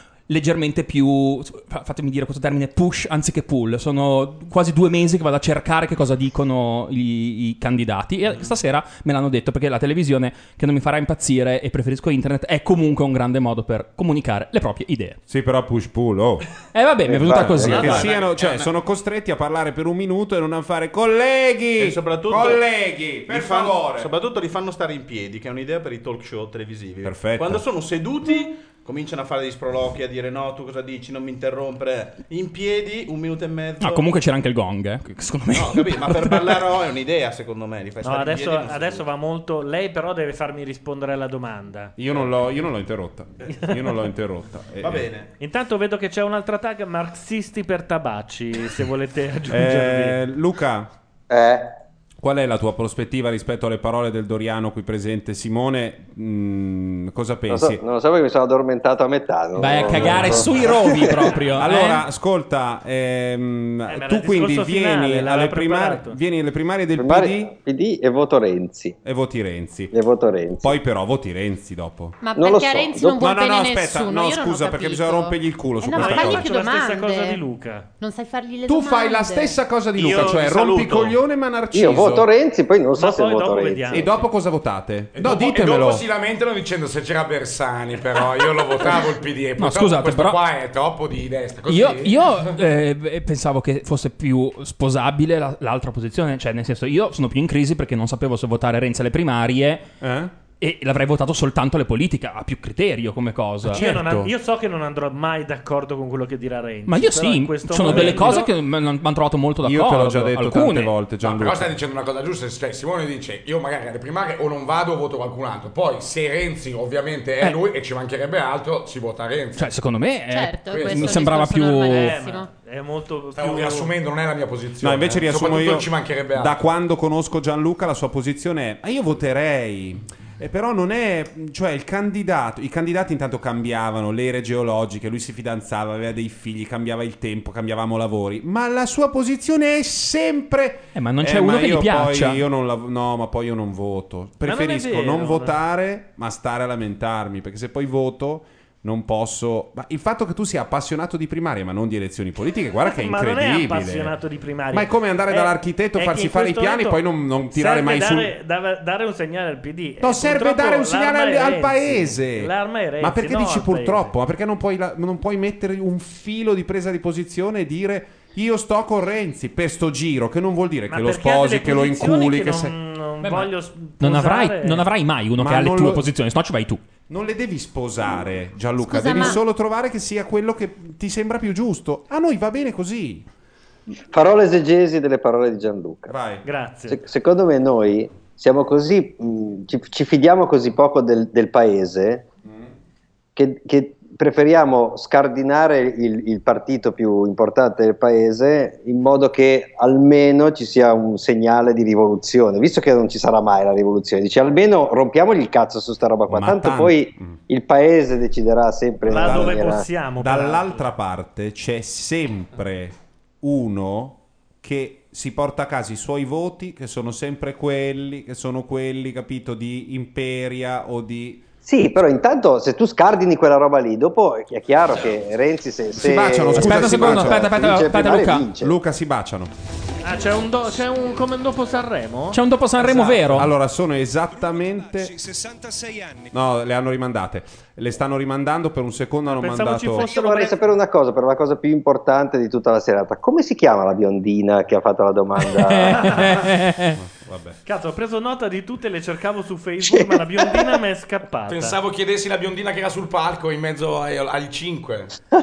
leggermente più, fa- fatemi dire questo termine, push anziché pull. Sono quasi due mesi che vado a cercare che cosa dicono i, i candidati e stasera me l'hanno detto perché la televisione che non mi farà impazzire e preferisco internet è comunque un grande modo per comunicare le proprie idee. Eh, Sì, però push pull, oh. E vabbè, mi è Eh, venuta così. Che siano, cioè, sono costretti a parlare per un minuto e non a fare colleghi. E soprattutto colleghi, per li fanno- favore. Soprattutto li fanno stare in piedi, che è un'idea per i talk show televisivi. Perfetto. Quando sono seduti cominciano a fare degli sprolochi, a dire no, tu cosa dici, non mi interrompere. In piedi, un minuto e mezzo. Ah, No, comunque c'era anche il gong, eh, che secondo me. No, capì? Ma per Ballarò è un'idea, secondo me. Li fai No, stare in adesso, piedi, non si adesso va molto. Lei, però, deve farmi rispondere alla domanda. Io non, l'ho, io non l'ho interrotta. Io non l'ho interrotta. Eh, eh. Intanto vedo che c'è un'altra tag marxisti per tabacci. Se volete aggiungervi. Eh, Luca, Eh. qual è la tua prospettiva rispetto alle parole del Doriano qui presente? Simone, mm, cosa Non, pensi? so, non lo so perché mi sono addormentato a metà. non- non- non so. Esatto. Allora, ascolta, ehm, ma eh? era tu il quindi discorso finale, vieni l'aveva alle, primarie, preparato. vieni alle primarie del Primarie- PD. e voto Renzi. E voti Renzi. E voto Renzi. Poi però voti Renzi dopo. Ma Non lo perché so. Renzi non vuol No, no, no, bene a aspetta, nessuno, No, io non ho scusa, perché capito. bisogna rompergli il culo Eh su no, ma questa fagli cosa. più domande. Luca. Non sai fargli le Tu domande. fai la stessa cosa di Io Luca, cioè ti saluto. rompicoglione ma narciso. Io voto Renzi, poi non so Ma se poi voto dopo Renzi. vediamo. E dopo cosa votate? E no, dopo- E ditemelo. dopo si lamentano dicendo se c'era Bersani, però io lo votavo il PD. E No, purtroppo scusate, questo però- qua è troppo di destra. Così. Io, io, eh, beh, pensavo che fosse più sposabile la- l'altra posizione, cioè nel senso io sono più in crisi perché non sapevo se votare Renzi alle primarie Eh? e l'avrei votato soltanto alle politiche, ha più criterio come Ah, cosa. Cioè, certo. Io, non an- io so che non andrò mai d'accordo con quello che dirà Renzi. certo. Ma io però sì, in sono questo delle momento- cose che mi hanno trovato molto d'accordo. Io te l'ho già detto alcune. tante volte, No, Gianluca. però stai dicendo una cosa giusta, cioè Simone dice io magari alle primarie o non vado o voto qualcun altro, poi se Renzi ovviamente è lui e ci mancherebbe altro si vota Renzi. Eh. Cioè, secondo me eh, Certo, questo è mi un sembrava discorso più normalissimo. È molto Stavo più- riassumendo, non è la mia posizione. No, invece eh. riassumo Soprattutto io. ci mancherebbe altro. Da quando conosco Gianluca, la sua posizione è: "Ah, io voterei. E però non è. Cioè, il candidato. I candidati intanto cambiavano le ere geologiche. Lui si fidanzava, aveva dei figli, cambiava il tempo, cambiavamo lavori. Ma la sua posizione è sempre. Eh, ma non c'è "Eh, uno ma che gli io piaccia. Poi io non la- no, ma poi io non voto. non è Preferisco vero, non, ma- votare, ma stare a lamentarmi. Perché se poi voto. Non posso. Ma il fatto che tu sia appassionato di primarie, ma non di elezioni politiche, guarda che è Ma non incredibile. è appassionato di primaria. Ma è come andare È- dall'architetto, è farsi che in fare i questo piani, momento poi non- non tirare serve mai su- dare, da- dare un segnale al PD. No, E serve Eh, purtroppo dare un segnale l'arma al, è al Renzi. paese. L'arma è Renzi. ma perché no, dici al paese. purtroppo? Ma perché non puoi, la- non puoi mettere un filo di presa di posizione e dire io sto con Renzi per sto giro, che non vuol dire Ma che lo perché ha delle sposi, che lo posizioni inculi, che, che se- non, non Beh, ma- voglio Non sposare- avrai, non avrai mai uno Ma che ha le non tue lo- posizioni, se no ci vai tu. Non le devi sposare, Gianluca, Scusa, devi ma- solo trovare che sia quello che ti sembra più giusto. A noi va bene così. Farò l'esegesi delle parole di Gianluca. Grazie. Se- secondo me noi siamo così, mh, ci, ci fidiamo così poco del, del paese che, che preferiamo scardinare il, il partito più importante del paese in modo che almeno ci sia un segnale di rivoluzione, visto che non ci sarà mai la rivoluzione. Dice almeno rompiamogli il cazzo su sta roba qua, tanto, tanto- poi il paese deciderà sempre nella maniera- Dall'altra parte c'è sempre uno che si porta a casa i suoi voti, che sono sempre quelli, che sono quelli, capito, di Imperia o di... Sì, però intanto se tu scardini quella roba lì, dopo è chiaro che Renzi se... se Si baciano, scusa, se si baciano. vince il finale, Luca. vince. Luca, si baciano. Ah, c'è un, do- c'è un come un dopo Sanremo? Esatto. Allora, sono esattamente... 66 anni. No, le hanno rimandate. Le stanno rimandando per un secondo, hanno mandato... Io vorrei sapere una cosa, però la cosa più importante di tutta la serata. Come si chiama la biondina che ha fatto la domanda? Vabbè. Cazzo, ho preso nota di tutte, le cercavo su Facebook, ma la biondina mi è scappata. Pensavo chiedessi la biondina che era sul palco in mezzo ai, agli 5.